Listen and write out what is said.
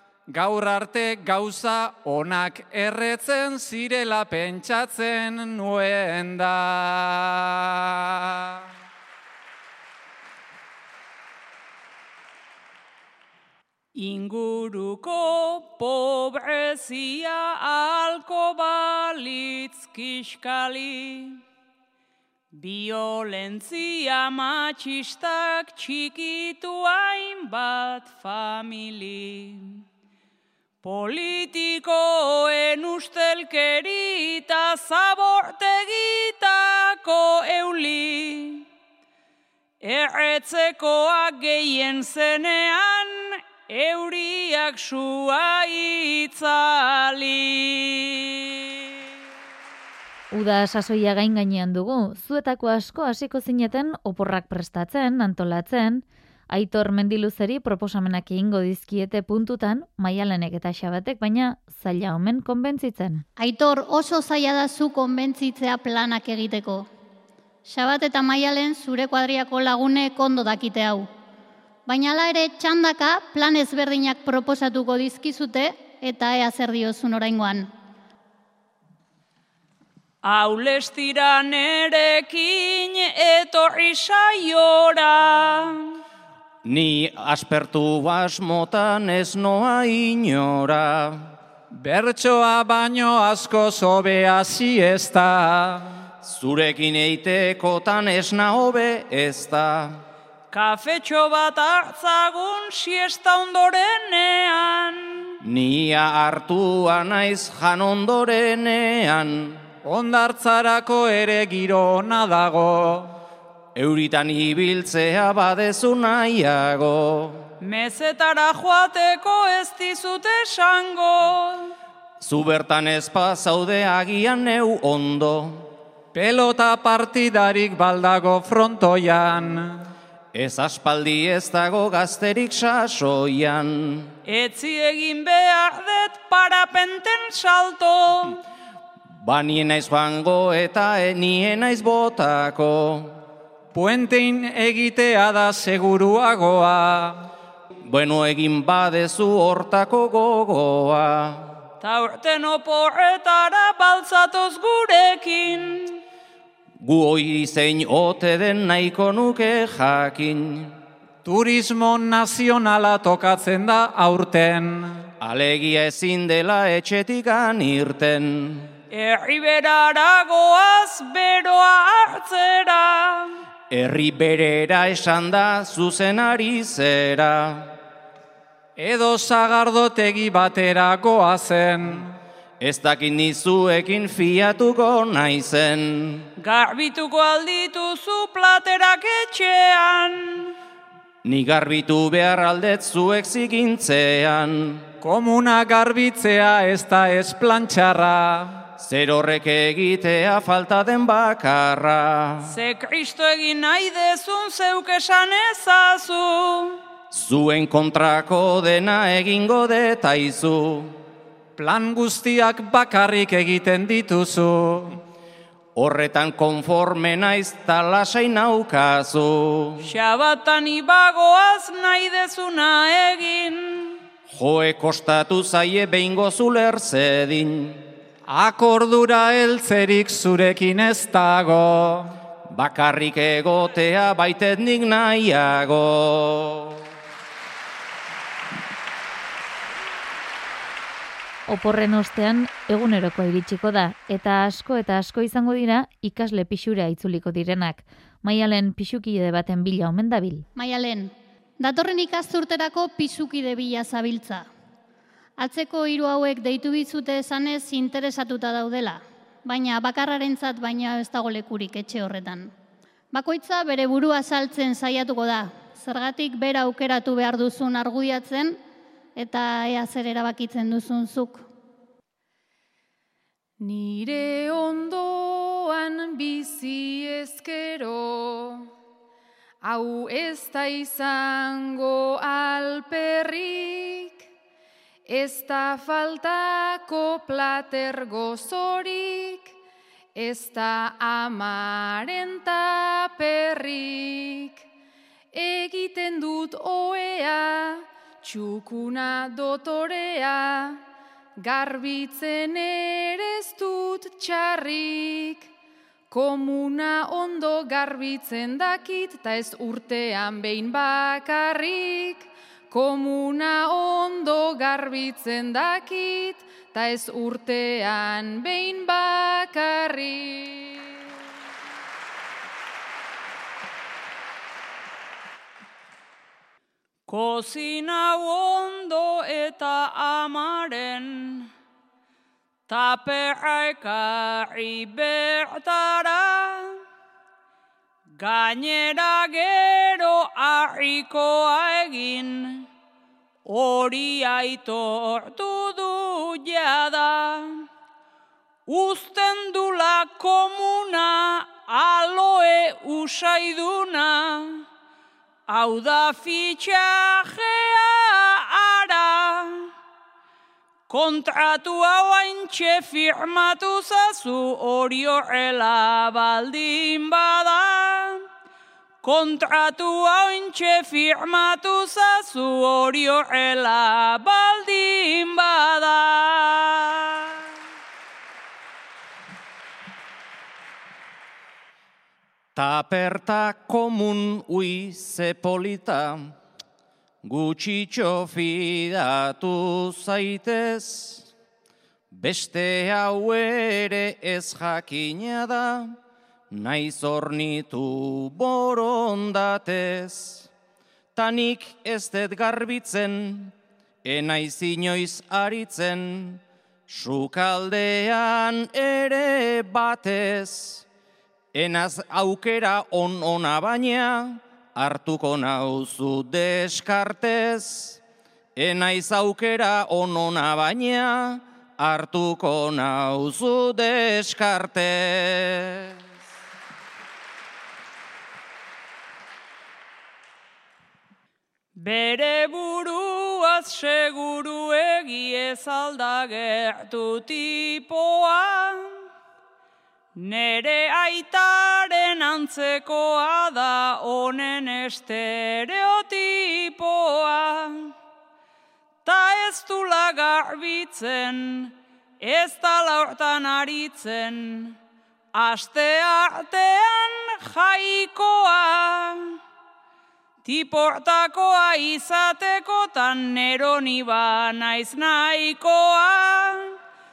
Gaur arte gauza onak erretzen zirela pentsatzen nuen da. Inguruko pobrezia alko balitz kiskali, Violentzia matxistak txikitu hainbat famili. Politikoen ustelkeri eta zabortegitako euli. Erretzekoak gehien zenean euriak sua itzali. Uda sasoia gain gainean dugu, zuetako asko hasiko zineten oporrak prestatzen, antolatzen, Aitor mendiluzeri proposamenak egingo dizkiete puntutan, maialenek eta xabatek, baina zaila omen konbentzitzen. Aitor oso zaila da zu konbentzitzea planak egiteko. Xabat eta maialen zure kuadriako lagune kondo dakite hau. Baina hala ere txandaka plan ezberdinak proposatuko dizkizute eta ea zer diozun oraingoan. Aulestira nerekin etorri saiora. Ni aspertu basmotan ez noa inora. Bertsoa baino asko zobea ziesta. Zurekin eitekotan esna hobe ez da. Kafetxo bat hartzagun siesta ondorenean. Nia hartua naiz jan ondorenean. Ondartzarako ere giro ona dago. Euritan ibiltzea badezu nahiago. Mezetara joateko ez dizut esango. Zu bertan ez zaude agian neu ondo. Pelota partidarik baldago frontoian. Ez aspaldi ez dago gazterik sasoian. Etzi egin behar dut parapenten salto. Banien naiz joango eta nien naiz botako. Puentein egitea da seguruagoa. Bueno egin badezu hortako gogoa. Ta urten oporretara baltzatoz gurekin. Gu hori zein ote den nahiko nuke jakin. Turismo nazionala tokatzen da aurten. Alegia ezin dela etxetik irten. Herriberara goaz beroa hartzera. Herri berera esan da zuzenari zera. Edo zagardotegi batera goazen. Ez dakin nizuekin fiatuko naizen. Garbituko aldituzu platerak etxean. Ni garbitu behar aldet zuek zigintzean. Komuna garbitzea ez da ez plantxarra. Zer horrek egitea falta den bakarra. Ze kristo egin nahi dezun zeuk esan ezazu. Zuen kontrako dena egingo detaizu. Plan guztiak bakarrik egiten dituzu. Horretan konforme naiz talasai naukazu. Xabatan ibagoaz nahi dezuna egin. Joe kostatu zaie behingo zuler zedin. Akordura heltzerik zurekin ez dago. Bakarrik egotea baitet nik nahiago. Oporren ostean eguneroko iritsiko da eta asko eta asko izango dira ikasle pixura itzuliko direnak. Maialen pixukide baten bila omen dabil. Maialen, datorren ikasturterako pixukide bila zabiltza. Atzeko hiru hauek deitu bizute esanez interesatuta daudela, baina bakarrarentzat baina ez dago lekurik etxe horretan. Bakoitza bere burua saltzen saiatuko da, zergatik bera aukeratu behar duzun argudiatzen eta ea zer erabakitzen duzun zuk. Nire ondoan bizi ezkero, hau ez da izango alperrik, ez da faltako plater gozorik, ez da amaren taperrik, egiten dut oea, txukuna dotorea, garbitzen ere ez dut txarrik. Komuna ondo garbitzen dakit, ta ez urtean behin bakarrik. Komuna ondo garbitzen dakit, ta ez urtean behin bakarrik. Kozina ondo eta amaren, taperra ekarri bertara, gainera gero harrikoa egin, hori aitortu du jada. Uzten dula komuna aloe usaiduna, Hau da fitxajea ara, kontratu hau firmatu zazu hori horrela baldin bada. Kontratu hau haintxe firmatu zazu hori horrela baldin bada. Taperta komun ui zepolita, gutxitxo fidatu zaitez, beste hau ere ez jakina da, naiz ornitu borondatez. Tanik ez dut garbitzen, enaiz inoiz aritzen, sukaldean ere batez. Enaz aukera on ona baina, hartuko nauzu deskartez. Enaiz aukera on ona baina, hartuko nauzu deskartez. Bere buruaz seguru egi ez aldagertu tipoa, nere aitaren antzekoa da honen estereotipoa. Ta ez du lagarbitzen, ez da laurtan aritzen, aste artean jaikoa. Tiportakoa izatekotan neroni ba naiz nahikoa.